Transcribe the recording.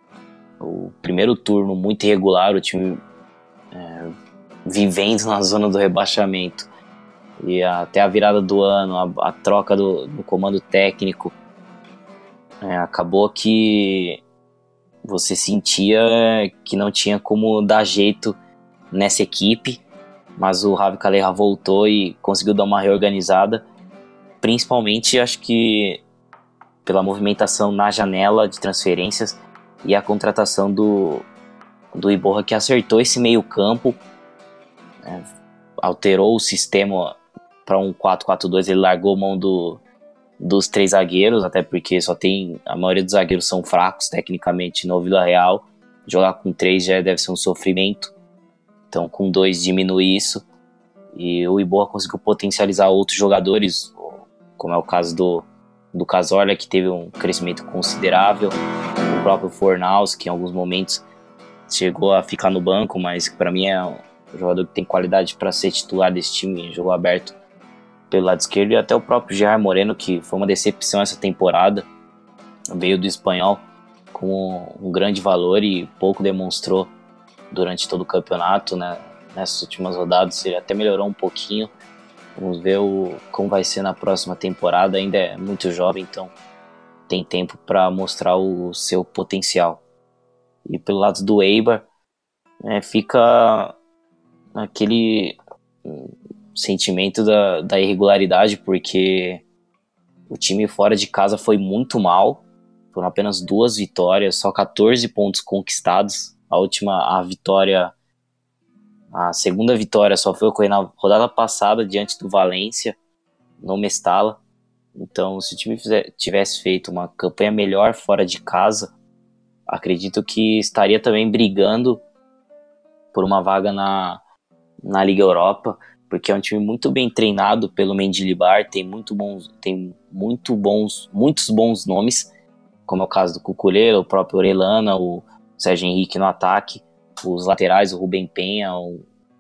o primeiro turno muito irregular, o time é, vivendo na zona do rebaixamento. E até a virada do ano, a, a troca do, do, comando técnico, é, acabou que você sentia que não tinha como dar jeito nessa equipe, mas o Ravi Calleja voltou e conseguiu dar uma reorganizada, principalmente acho que pela movimentação na janela de transferências e a contratação do do Iborra que acertou esse meio campo, né, alterou o sistema para um 4-4-2, ele largou mão do, dos três zagueiros, até porque só tem a maioria dos zagueiros são fracos tecnicamente no Vila Real. Jogar com três já deve ser um sofrimento. Então, com dois diminui isso. E o Iborra conseguiu potencializar outros jogadores, como é o caso do, do Casorla, que teve um crescimento considerável. O próprio Fornaus, que em alguns momentos chegou a ficar no banco, mas para mim é um jogador que tem qualidade para ser titular desse time, jogou aberto pelo lado esquerdo, e até o próprio Gerard Moreno, que foi uma decepção essa temporada, veio do espanhol com um grande valor e pouco demonstrou durante todo o campeonato, né? Nessas últimas rodadas ele até melhorou um pouquinho. Vamos ver o, como vai ser na próxima temporada. Ainda é muito jovem, então tem tempo para mostrar o seu potencial. E pelo lado do Eibar, né, fica aquele sentimento da, da irregularidade, porque o time fora de casa foi muito mal. Foram apenas duas vitórias, só 14 pontos conquistados. A última, a vitória, a segunda vitória só foi ocorrer na rodada passada diante do Valência, no Mestala. Então, se o time fizer, tivesse feito uma campanha melhor fora de casa, acredito que estaria também brigando por uma vaga na, na Liga Europa, porque é um time muito bem treinado pelo Mendilibar, tem muito bons, tem muito bons, muitos bons nomes, como é o caso do Cuculeiro, o próprio Orelana, o Sérgio Henrique no ataque, os laterais, o Rubem Penha, o